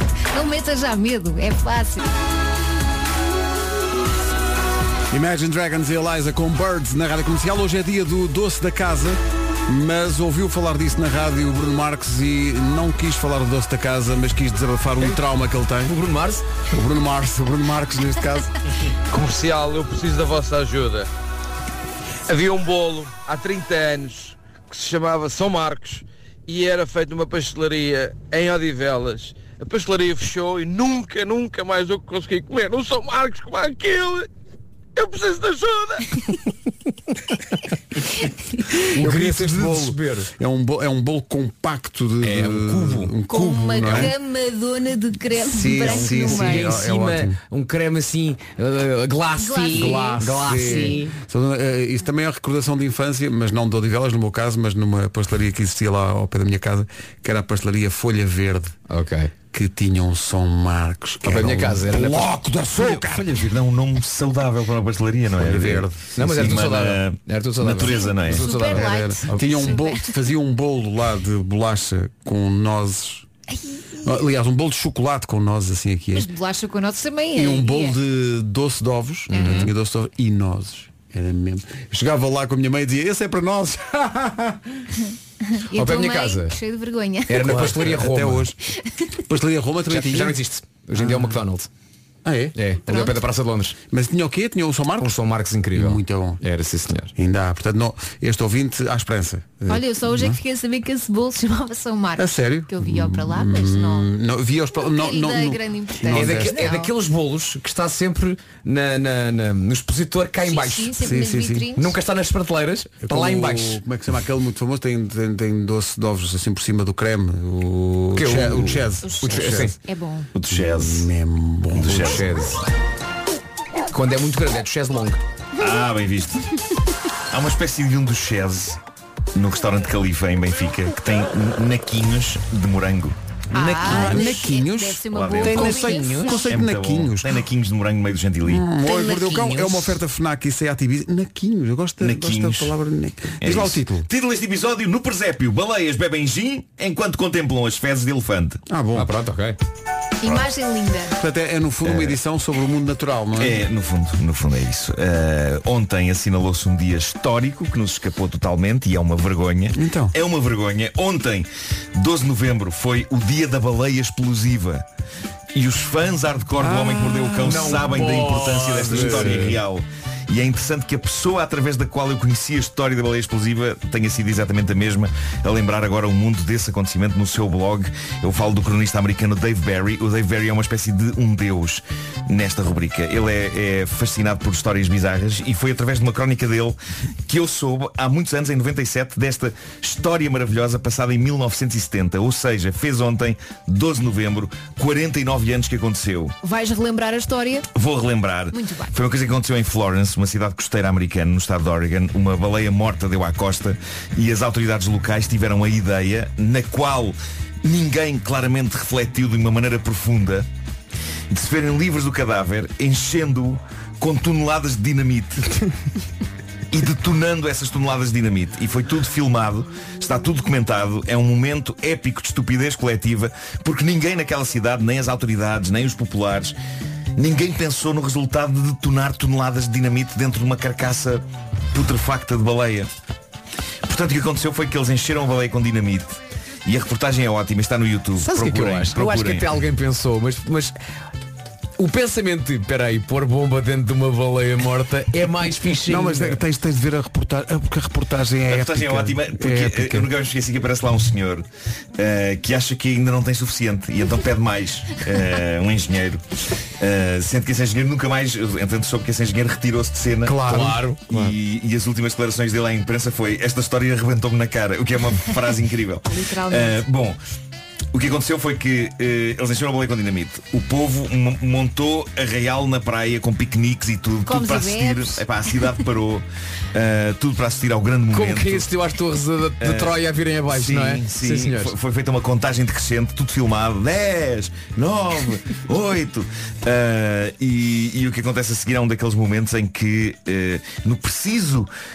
Não meta já medo, é fácil. Imagine Dragons e Eliza com Birds na rádio comercial. Hoje é dia do doce da casa, mas ouviu falar disso na rádio o Bruno Marques e não quis falar do doce da casa, mas quis desabafar um trauma que ele tem. O Bruno Marques? O Bruno Marques, o Bruno Marques neste caso. Comercial, eu preciso da vossa ajuda. Havia um bolo há 30 anos que se chamava São Marcos e era feito numa pastelaria em Odivelas a pastelaria fechou e nunca, nunca mais eu consegui comer. Não são Marcos como aquele. Eu preciso de ajuda. Eu queria ser de bolo. É um, bolo, é um bolo compacto de. É um cubo. Um Com cubo, uma não é? camadona de creme branco no E meio. em cima, um creme assim, uh, glassy. Glassy. Glassy. Só, eh, isso também é recordação de infância, mas não de Odivelas no meu caso, mas numa pastelaria que existia lá ao pé da minha casa, que era a pastelaria Folha Verde. Ok. Que tinha um São Marcos. Que é Ao pé da era minha um casa, era na bloco de açúcar. Folha verde não é um nome saudável para uma pastelaria, não é? Folha verde. Não, mas era tudo Sim, mas, saudável. eh, Era tudo saudável. Natureza, não é? Tudo saudável. uh, Era, era. Tinha um bolo, fazia um bolo lá de bolacha com nozes. Aliás, um bolo de chocolate com nozes assim aqui. Mas bolacha com nozes também é. E um bolo é. de doce de ovos. Uhum. Eu Tinha doce de ovos e nozes. Era mesmo. Chegava lá com a minha mãe e dizia, esse é para nós. E a Ao pé tua da minha mãe, casa. cheio de vergonha. Era na pastelaria Roma. Até hoje. Pastelaria Roma também já, tinha. já não existe. Hoje em dia é o McDonald's. Ah, é? É, ali ao pé da Praça de Londres. Mas tinha o quê? Tinha o São Marcos? Um São Marcos incrível. Muito bom. Era, sim senhor. Ainda há. Portanto, não, este ouvinte à esperança. Olha, eu só hoje é Não que fiquei a saber que esse bolo se chamava São Marcos. A sério? Que eu vi-o para lá, mas não. Hum, não, vi os não, não, tenho não, ideia grande importância. não É, daque- deste. é daqueles bolos que está sempre na, na- na- no expositor cá em Sim, baixo. sim, sempre Sim, nas sim, sim. vitrines. Nunca está nas prateleiras, está lá em O- baixo. é? Como é que se chama aquele muito famoso? Tem, tem, tem doce de ovos assim por cima do creme. O, Que é o- che- o jazz. o jazz, sim. É bom. O jazz. Mesmo bom. Do Chaz. Quando é muito grande, é do Chaz longo. Ah, bem visto. Há uma espécie de um duchese no restaurante Califa em Benfica que tem naquinhos de morango. Ah, Naquinhos? naquinhos? Deve ser uma Lá boa dentro. combinação. Conceito É de muito bom. naquinhos. Tem naquinhos de morango no meio do gentilí. Hum, Tem olha, mordeu o cão. naquinhos. É uma oferta FNAC e CEATV. Naquinhos. Eu gosto, da- gosto Naquinhos. da palavra naquinhos. É Diz lá o isso. título. Título deste episódio, no presépio, baleias bebem gin enquanto contemplam as fezes de elefante. Ah, bom. Ah, pronto, ok. Imagem linda. Portanto, é, é, no fundo uma edição sobre o mundo natural, não é? É, no fundo, no fundo é isso. Eh, ontem assinalou-se um dia histórico que nos escapou totalmente e é uma vergonha. Então. É uma vergonha. Ontem, 12 de novembro, foi o dia da baleia explosiva. E os fãs hardcore Ah. do Homem que Mordeu o Cão não sabem da importância desta pode história ser. real. E é interessante que a pessoa através da qual eu conheci a história da baleia explosiva tenha sido exatamente a mesma a lembrar agora o mundo desse acontecimento no seu blog. Eu falo do cronista americano Dave Barry. O Dave Barry é uma espécie de um deus nesta rubrica. Ele é, é fascinado por histórias bizarras e foi através de uma crónica dele que eu soube há muitos anos, em 97, desta história maravilhosa passada em 1970. Ou seja, fez ontem, 12 de novembro, 49 anos que aconteceu. Vais relembrar a história? Vou relembrar. Muito bem. Foi uma coisa que aconteceu em Florence, uma cidade costeira americana, no estado de Oregon. Uma baleia morta deu à costa e as autoridades locais tiveram a ideia, na qual ninguém claramente refletiu de uma maneira profunda, de se verem livres do cadáver, enchendo-o com toneladas de dinamite. e detonando essas toneladas de dinamite. E foi tudo filmado, está tudo documentado, é um momento épico de estupidez coletiva, porque ninguém naquela cidade, nem as autoridades, nem os populares, ninguém pensou no resultado de detonar toneladas de dinamite dentro de uma carcaça putrefacta de baleia. Portanto, o que aconteceu foi que eles encheram a baleia com dinamite. E a reportagem é ótima, está no YouTube. Sabes o que é que eu Procurem, acho? Eu acho que procurem. até alguém pensou, mas, mas o pensamento de, peraí, pôr bomba dentro de uma baleia morta é mais fixe. Não, mas é ainda. tens, tens de ver a reportagem. Porque a reportagem é A reportagem é épica. ótima porque É eh, épica. eu nunca me esqueci que aparece lá um senhor eh, que acha que ainda não tem suficiente e então pede mais eh, um engenheiro. Eh, sendo que esse engenheiro nunca mais, entretanto soube que esse engenheiro retirou-se de cena. Claro. Claro, E, e as últimas declarações dele à imprensa foi esta história arrebentou-me na cara, o que é uma frase incrível. Literalmente. Eh, bom, o que aconteceu foi que eh, eles encheram a baleia com dinamite. O povo mo- montou arraial na praia com piqueniques e tudo, tudo Comes para e bebes. assistir. Epá, a cidade parou. eh, tudo para assistir ao grande momento. Como quem assistiu às torres de, de Eh, Troia a virem abaixo, sim, não é? Sim, Sim, senhores. Foi, foi feita uma contagem decrescente, tudo filmado. 10, 9, 8. Ah, e, e o que acontece a seguir é um daqueles momentos em que, eh, no preciso